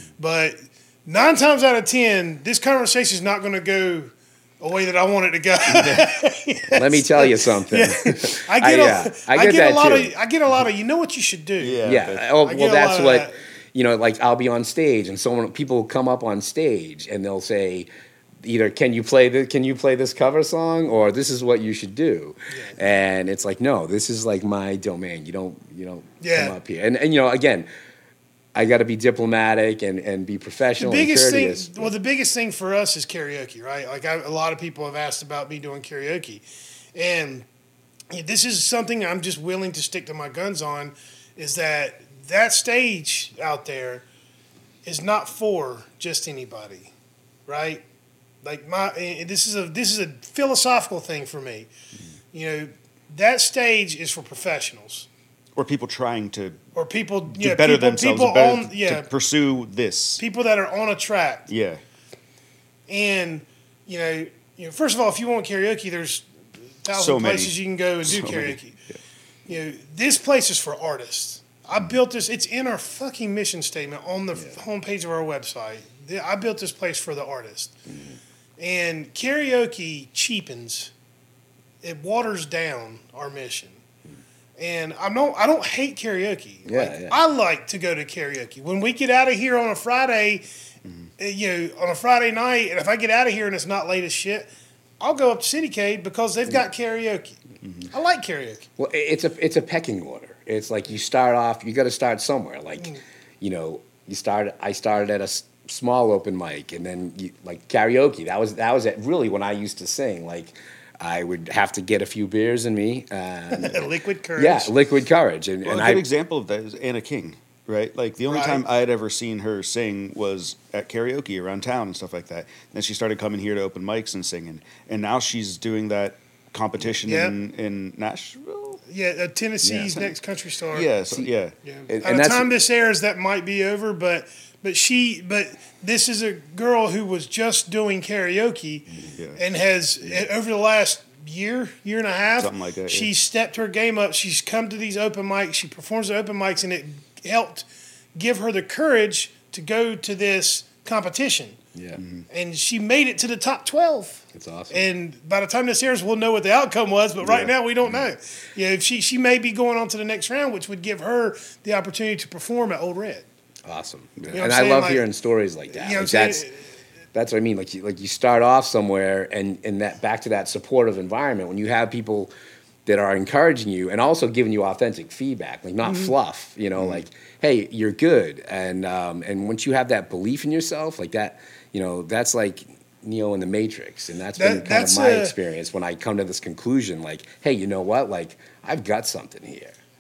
but nine times out of ten, this conversation is not going to go a way that I want it to go. Let me tell you something. I get, yeah, a, I I get get, a lot too. of I get a lot of you know what you should do. Yeah. yeah. Oh, well, that's what that. you know. Like I'll be on stage, and someone people will come up on stage, and they'll say. Either can you play the can you play this cover song or this is what you should do, and it's like no this is like my domain you don't you don't Yeah. come up here and and you know again I got to be diplomatic and, and be professional. the biggest thing well the biggest thing for us is karaoke right? Like I, a lot of people have asked about me doing karaoke. And this is something i'm just willing to stick to my guns on is that that stage out there is not for just anybody right? Like my this is a this is a philosophical thing for me. Mm-hmm. You know that stage is for professionals or people trying to or people do yeah, better people, themselves, people better on yeah to pursue this. people that are on a track Yeah, And you know, you know, first of all, if you want karaoke, there's a thousand So many. places you can go and do So many. karaoke. You know, this place is for artists. I built this. It's in our fucking mission statement on the homepage of our website. I built this place for the artist. Mm-hmm. And karaoke cheapens. It waters down our mission. And I'm no, I don't hate karaoke. Yeah, Like, yeah. I like to go to karaoke. When we get out of here on a Friday, uh, you know, on a Friday night, and if I get out of here and it's not late as shit, I'll go up to Citycade because they've got karaoke. I like karaoke. Well, it's a it's a pecking order. It's like you start off. You got to start somewhere. Like, Mm. you know, you start. I started at a s- small open mic, and then you, like karaoke. That was that was it really when I used to sing. Like, I would have to get a few beers in me. And, Liquid courage. yeah, liquid courage, and, well, and a good I. example of that is Anna King, right? Like the only Right. time I had ever seen her sing was at karaoke around town and stuff like that. Then she started coming here to open mics and singing, and now she's doing that competition Yep. in in Nashville. Yeah, uh, Tennessee's Yeah. next country star. Yeah, so, yeah. Yeah. And- By the time this airs, that might be over, but but she but this is a girl who was just doing karaoke Yeah. and has uh, over the last year year and a half Something like that, yeah. stepped her game up she's come to these open mics she performs at open mics and it helped give her the courage to go to this competition yeah, and she made it to the top 12 it's awesome. and by the time this airs, we'll know what the outcome was. But right Yeah. now, we don't know. Yeah, if she she may be going on to the next round, which would give her the opportunity to perform at Old Red. Awesome. what and I'm I love Like- hearing stories like that. You know like that's that's what I mean. Like you, like you start off somewhere, and and that back to that supportive environment when you have people that are encouraging you and also giving you authentic feedback, like Mm-hmm. not fluff. You know, like hey, you're good, and um, and once you have that belief in yourself, like that, you know, that's like. Neo in the Matrix, and that's been kind that's of my a- experience when I come to this conclusion. Like, hey, you know what? Like, I've got something here.